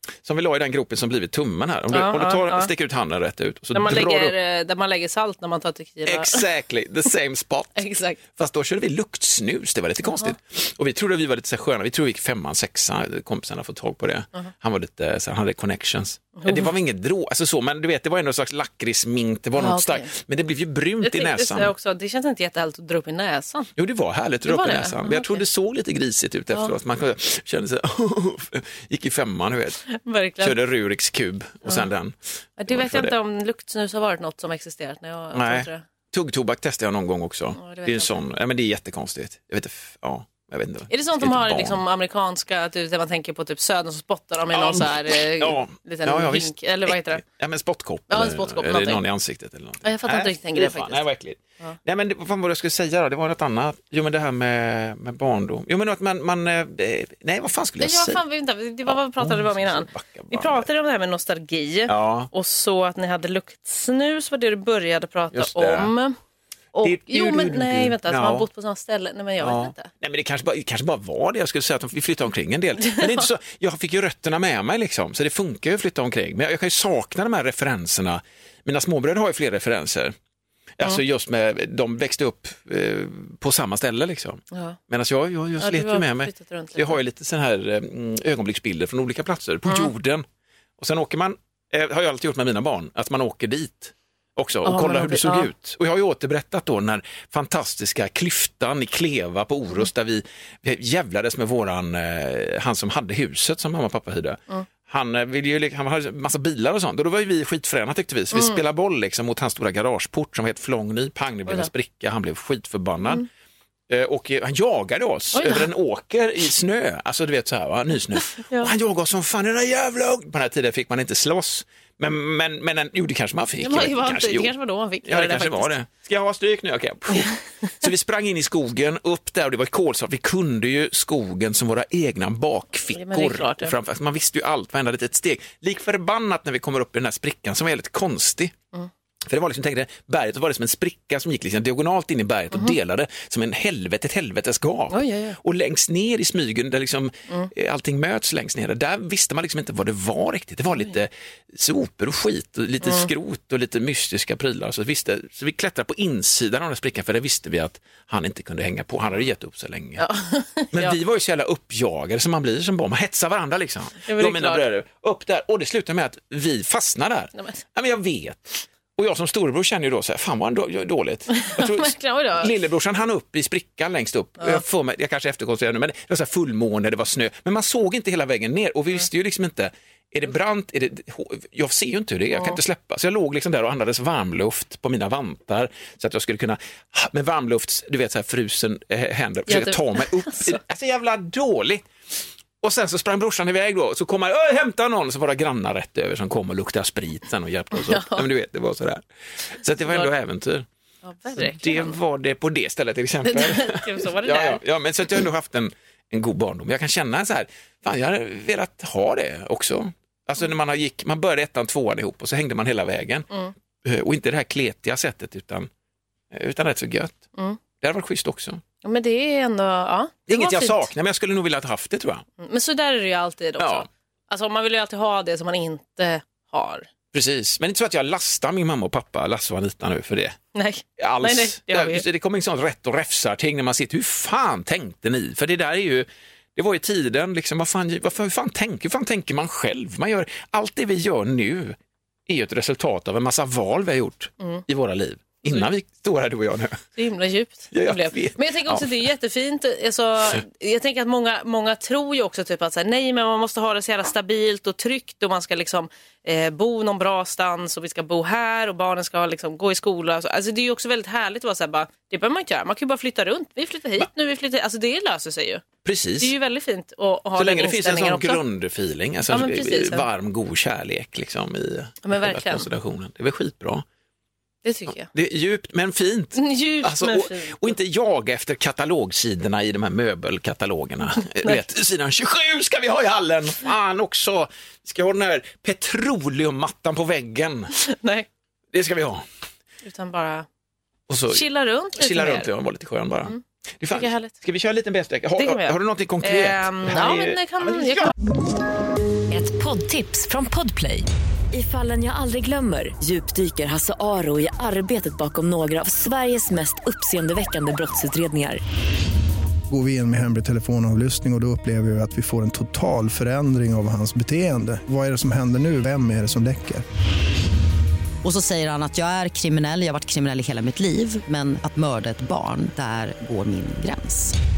Som vi la i den gropen som blivit tummen här. Om du, Ja, om du ja, tar, ja. sticker ut handen rätt ut och så Där man, drar du lägger, upp. eh, där man lägger salt när man tar tequila. Exactly, the same spot. Exakt. Fast då körde vi luktsnus, det var lite konstigt. Och vi trodde vi var lite så här sköna, vi trodde vi gick femman, sexan, kompisarna får tag på det. Uh-huh. Han var lite, så här, han hade connections. Oh. Det var väl inget drå, alltså så, men du vet, det var ändå en slags lakritsmink, det var Ja, något okej. starkt. Men det blev ju brunt Jag i tänkte näsan. så här också, det känns inte jättehärligt att dra upp i näsan. Jo, det var härligt att Det dra upp var i det? näsan. Ja, Men jag tror okej. det såg lite grisigt ut efteråt. Man kunde- kände sig, gick i femman, du vet. Verkligen. Körde Ruriks kub och sen den. Ja, det vet för jag det. inte om luktsnus har varit något som existerat när jag Nej. tror jag. Tuggtobak testade jag någon gång också. det vet det, jag är en inte. sån, ja, men det är jättekonstigt. Jag vet inte, f- ja, jag vet inte. Är det sånt Ska de inte har barn. liksom amerikanska, typ, där man tänker på typ södern så spottar de i någon så här eh, Ja. liten Ja, ja, hink, visst. eller vad heter det? Ja, men spottkopp. Ja, en eller- spottkopp, Eller någonting. någon i ansiktet eller någonting. Ja, jag fattar inte riktigt den fy grejen fan, faktiskt. Nej, verkligen. Nej, men det- vad fan var det jag skulle säga då? Det var något annat. Jo, men det här med, med barndom. Jo, men att man, man... eh, Nej, vad fan skulle Nej, jag jag säga? fan, vänta, det var vad vi pratade om innan. backa Vi bandet. pratade om det här med nostalgi Ja. och så att ni hade luktsnus var det du började prata Just det. om. Och, Det- jo men nej vänta, att Ja. man har bott på samma ställe. Nej men jag vet inte. Nej, men det kanske, bara, det kanske bara var det jag skulle säga, att vi flyttade omkring en del. Men det är inte så, jag fick ju rötterna med mig, liksom, så det funkar ju att flytta omkring. Men jag, jag kan ju sakna de här referenserna. Mina småbröder har ju fler referenser. Alltså just med, de växte upp eh, på samma ställe liksom. Ja. Medan jag, jag, jag du slet ju har med mig. flyttat runt lite. Jag har ju lite sån här eh, mm, ögonblicksbilder från olika platser på jorden. Och sen åker man, eh, har jag alltid gjort med mina barn, att man åker dit också och Ja, kollar men hur det det- såg ja. ut. Och jag har ju återberättat då den här fantastiska klyftan i Kleva på Orust där vi, vi jävlades med våran, eh, han som hade huset som mamma och pappa hyrde. Han, eh, ville ju, li- han hade massa bilar och sånt och då var ju vi skitfräna tyckte vi. Mm. Så vi spelade boll liksom mot hans stora garageport som var helt flångny. Pang, det blev en spricka, han blev skitförbannad. Mm. Eh, Och eh, han jagade oss över en åker i snö, alltså du vet så här, va? nysnö. Och han jagade oss som fan, den där jävla ung- På den här tiden fick man inte slåss. Men, men, men en- jo, det kanske man fick. Det, jag var, vet det, inte, var inte, det jo. kanske var då man fick Ja, det där kanske var faktiskt. det. Ska jag ha stryk nu? Okej. Så vi sprang in i skogen, upp där och det var kolsvart. Vi kunde ju skogen som våra egna Ja, men det är bakfickor. klart, ja. Framför- Man visste ju allt, varenda litet steg. Lik förbannat när vi kommer upp i den här sprickan som var väldigt konstig. Mm. För det var liksom, tänk dig, berget då var det som en spricka som gick liksom diagonalt in i berget och delade som en helvete, ett helvetes gap. Mhm. Oj, oj, Mm. oj. Och längst ner i smygen där liksom eh, allting möts längst ner, där visste man liksom inte vad det var riktigt. Det var lite sopor och skit och lite Mm. skrot och lite mystiska prylar. Så, visste, så vi klättrade på insidan av den här sprickan för där visste vi att han inte kunde hänga på. Han hade gett upp så länge. Men vi var ju så jävla uppjagade som man blir som barn. Man hetsar varandra liksom. men det är Jag och mina klart. bröder, upp där. Och det slutade med att vi fastnade där. men- Ja, men jag vet. Och jag som storebror känner ju då så här, fan vad då- dåligt. Jag Verkligen, oj då. lillebrorsan han upp i sprickan längst upp. Jag, får mig, jag kanske efterkonstruerar nu, men det var så här fullmåne, det var snö. Men man såg inte hela vägen ner och vi visste ju liksom inte, är det brant? Är det, jag ser ju inte hur det är, jag kan inte släppa. Så jag låg liksom där och andades varmluft på mina vantar så att jag skulle kunna, med varmluft, du vet så här frusen eh, händer, försöka du- ta mig upp. Alltså. jävla dåligt. Och sen så sprang brorsan iväg då, så kom han, "Öh, hämta någon, så var det grannar rätt över som kom och luktade sprit sen och hjälpte oss upp. Ja. Men du vet, det var sådär. Så att det var ändå äventyr. Ja, Det verkligen. var det på det stället till exempel. Typ så var det ja, där. ja, ja, men så att jag har ändå haft en, en god barndom. Jag kan känna så här, fan jag hade velat ha det också. Alltså när man, har gick, man började ettan, tvåan ihop och så hängde man hela vägen. Mm. Eh, Och inte det här kletiga sättet utan, eh, utan rätt så gött. Mm. Det hade varit schysst också. Ja, men det är ändå, ja. Det Det är inget var jag fint. saknar men jag skulle nog vilja ha haft det tror jag. Mm, Men så där är det ju alltid också. Ja. Alltså man vill ju alltid ha det som man inte har. Precis, men det är inte så att jag lastar min mamma och pappa, Lasse och Anita nu för det. Nej. Alls. Nej, nej, det har vi ju. det, det kommer liksom rätt och räfsar-ting när man sitter, hur fan tänkte ni? För det där är ju, det var ju tiden, liksom, vad fan, vad fan, hur, fan tänker, hur fan tänker man själv? Man gör, allt det vi gör nu är ju ett resultat av en massa val vi har gjort Mm. i våra liv. Innan vi står här du och jag nu. Så himla djupt. Ja, jag det blev. vet. Men jag tänker också Ja. att det är jättefint. Alltså, jag tänker att många, många tror ju också typ att så här, nej, men man måste ha det så jävla stabilt och tryggt och man ska liksom eh, bo någon bra stans och vi ska bo här och barnen ska liksom gå i skola. Och så. Alltså, det är ju också väldigt härligt att vara så här, bara, det behöver man inte göra. Man kan ju bara flytta runt. Vi flyttar hit nu, vi flyttar hit. Alltså det löser sig ju. Precis. Det är ju väldigt fint att att Så ha den länge det finns en inställningen sån också. grundfeeling, alltså Ja, en men precis, ja. varm, god kärlek liksom, i Ja, men själva verkligen. konstellationen. Det är väl skitbra. Det tycker jag. Det är djupt men fint. Djupt Alltså, men och, fint. och inte jaga efter katalogsidorna i de här möbelkatalogerna. Eh, Du vet, sidan 27 ska vi ha i hallen. Fan också. Vi ska ha den här petroleummattan på väggen. Nej, Det ska vi ha. utan bara Och så chilla runt lite chilla mer. Mm. runt och vara lite skön bara. Det är fan- Tycker jag är härligt. Ska vi köra en liten bästdräkt? Det kan vi Har, göra. har du någonting konkret? Ehm, Det här ja, är ju- men det kan- Ja, men jag kan- Ett poddtips från Podplay. I fallen jag aldrig glömmer djupdyker Hasse Aro i arbetet bakom några av Sveriges mest uppseendeväckande brottsutredningar. Går vi in med hemlig telefonavlyssning och, och då upplever vi att vi får en total förändring av hans beteende. Vad är det som händer nu? Vem är det som läcker? Och så säger han att jag är kriminell, jag har varit kriminell i hela mitt liv men att mörda ett barn, där går min gräns.